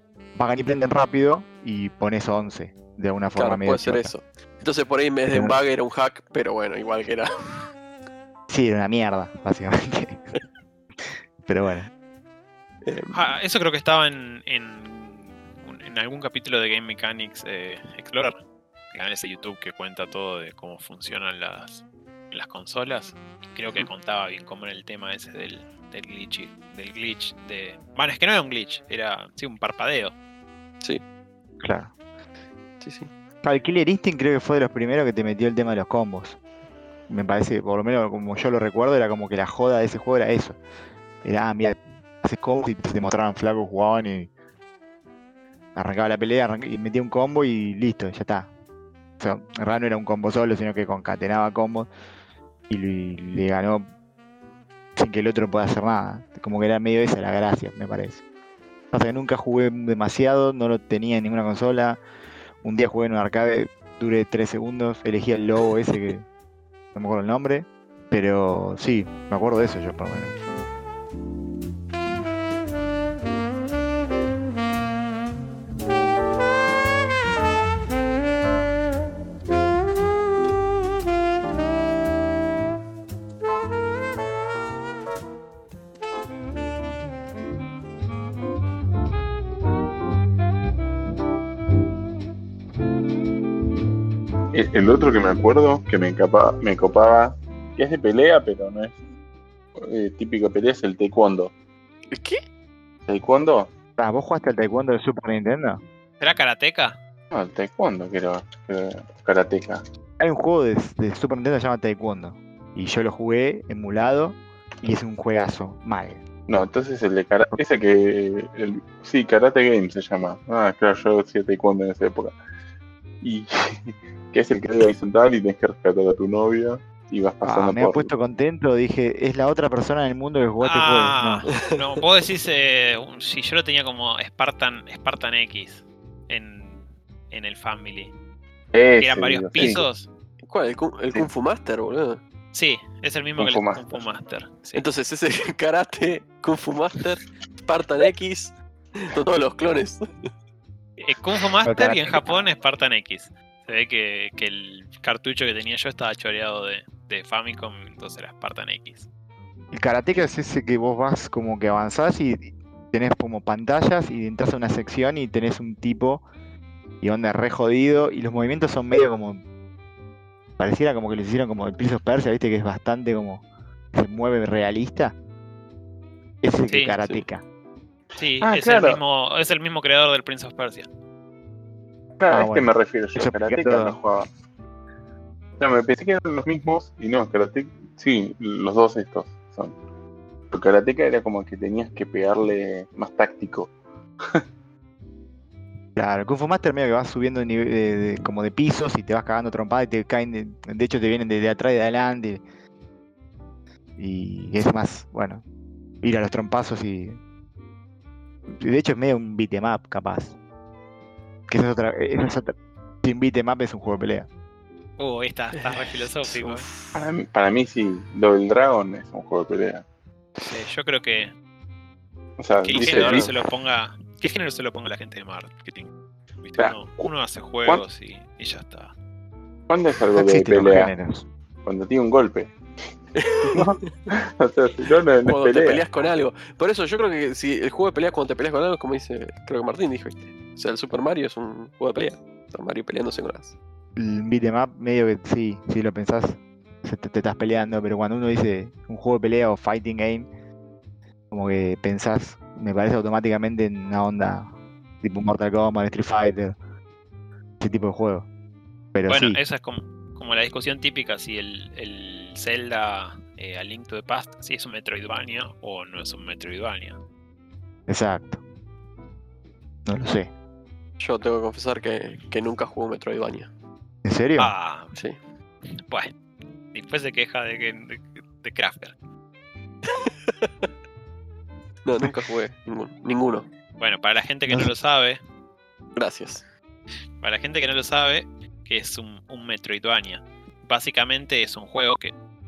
pagan y prenden rápido y pones 11 de alguna forma Claro, medio puede ser eso. Entonces, por ahí en vez de un bug era un hack, pero bueno, igual que era. Sí, era una mierda, básicamente. Pero bueno. Eh, Ah, eso creo que estaba en, en, algún capítulo de Game Mechanics eh, Explorer. El canal ese YouTube que cuenta todo de cómo funcionan las, las consolas. Creo que contaba bien cómo era el tema ese del, del glitch. Del glitch de. Bueno, es que no era un glitch, era sí, un parpadeo. sí, Claro. sí, sí. Killer Instinct creo que fue de los primeros que te metió el tema de los combos. Me parece, por lo menos como yo lo recuerdo, era como que la joda de ese juego era eso. Era, ah, mira, y te mostraban flacos, jugaban y arrancaba la pelea y metía un combo y listo, ya está. O sea, en realidad no era un combo solo, sino que concatenaba combos y le, le ganó sin que el otro pueda hacer nada. Como que era medio esa la gracia, me parece. Pasa que nunca jugué demasiado, no lo tenía en ninguna consola. Un día jugué en un arcade, duré 3 segundos, elegí el lobo ese que no me acuerdo el nombre, pero sí, me acuerdo de eso yo por lo menos. El, el otro que me acuerdo que me, encapa- me copaba, que es de pelea, pero no es eh, típico de pelea, es el taekwondo. ¿Qué? ¿Taekwondo? Ah, ¿Vos jugaste al taekwondo de Super Nintendo? ¿Será Karateka? No, el taekwondo, era, que era karateka. Hay un juego de, de Super Nintendo que se llama Taekwondo. Y yo lo jugué emulado y es un juegazo. Mal. No, entonces el de karate, ese que, el, sí, Karate Game se llama. Ah, claro, yo hacía taekwondo en esa época. Y que es el que debe sentar y tenés que rescatar a tu novia y vas pasando Ah, me ha por... puesto contento. Dije, es la otra persona en el mundo que jugó este Ah, juego. No. no, vos decís, eh, si yo lo tenía como Spartan, Spartan X en, en el Family. Ese, Eran varios sí. pisos. ¿Cuál? ¿El, Kung- el Sí. Kung Fu Master, boludo? Sí, es el mismo Kung que Fu el Master. Kung Fu Master. sí. Entonces ese karate, Kung Fu Master, Spartan X, todos los clones. Eh, Kung Fu Master y en. Japón Spartan X. Se ve que, que el cartucho que tenía yo estaba choreado de, de Famicom, entonces era Spartan X. El karateka es ese que vos vas como que avanzás y tenés como pantallas y entras a una sección y tenés un tipo y onda re jodido y los movimientos son medio como pareciera como que les hicieron como el Prince of Persia, viste que es bastante como se mueve realista. Ese es el sí. karateka. Sí, Ah, es, claro. el mismo, es el mismo creador del Prince of Persia. Claro, Ah, a este bueno. me refiero yo. Karateka explica no jugaba. No, me pensé que eran los mismos y no, Karate, sí, los dos estos son. Pero Karateka era como que tenías que pegarle más táctico. Claro, Kung Fu Master medio que vas subiendo de, nive- de- de- como de pisos y te vas cagando trompada y te caen, de, de hecho te vienen de, de atrás y de adelante. Y es más, bueno, ir a los trompazos y... y De hecho es medio un beat 'em up, capaz. Que esa es otra... Esa es otra sin beat 'em up es un juego de pelea. Uh, ahí está, está re filosófico. eh. Para mí, para mí sí, del Dragon es un juego de pelea. Sí, yo creo que, O sea, que el dice género se lo ponga. ¿Qué género se lo ponga la gente de marketing? ¿Viste? Uno, uno hace juegos y, y ya está. ¿cuándo es algo No de pelea? Cuando tiene un golpe. ¿No? O sea, si no, no, no es Cuando te pelea. peleas con algo. Por eso yo creo que si el juego de pelea cuando te peleas con algo, como dice, creo que Martín dijo, ¿viste? O sea, el Super Mario es un juego de pelea. Está Mario peleándose con las. El beat 'em up medio que sí, si lo pensás, te, te estás peleando, pero cuando uno dice un juego de pelea o fighting game, como que pensás, me parece automáticamente en una onda tipo Mortal Kombat, Street Fighter, ese tipo de juego. Pero bueno, sí, esa es como, como la discusión típica: si el, el Zelda eh, A Link to the Past, si es un Metroidvania o no es un Metroidvania. exacto. No lo sé. Yo tengo que confesar que, que nunca jugué Metroidvania. ¿En serio? Ah, Sí. bueno. Después se queja de que de, de Crafter. No, nunca jugué ninguno. ninguno. Bueno, para la gente que No lo sabe, Gracias. Para la gente que no lo sabe, que es un, un Metroidvania. Básicamente es un juego que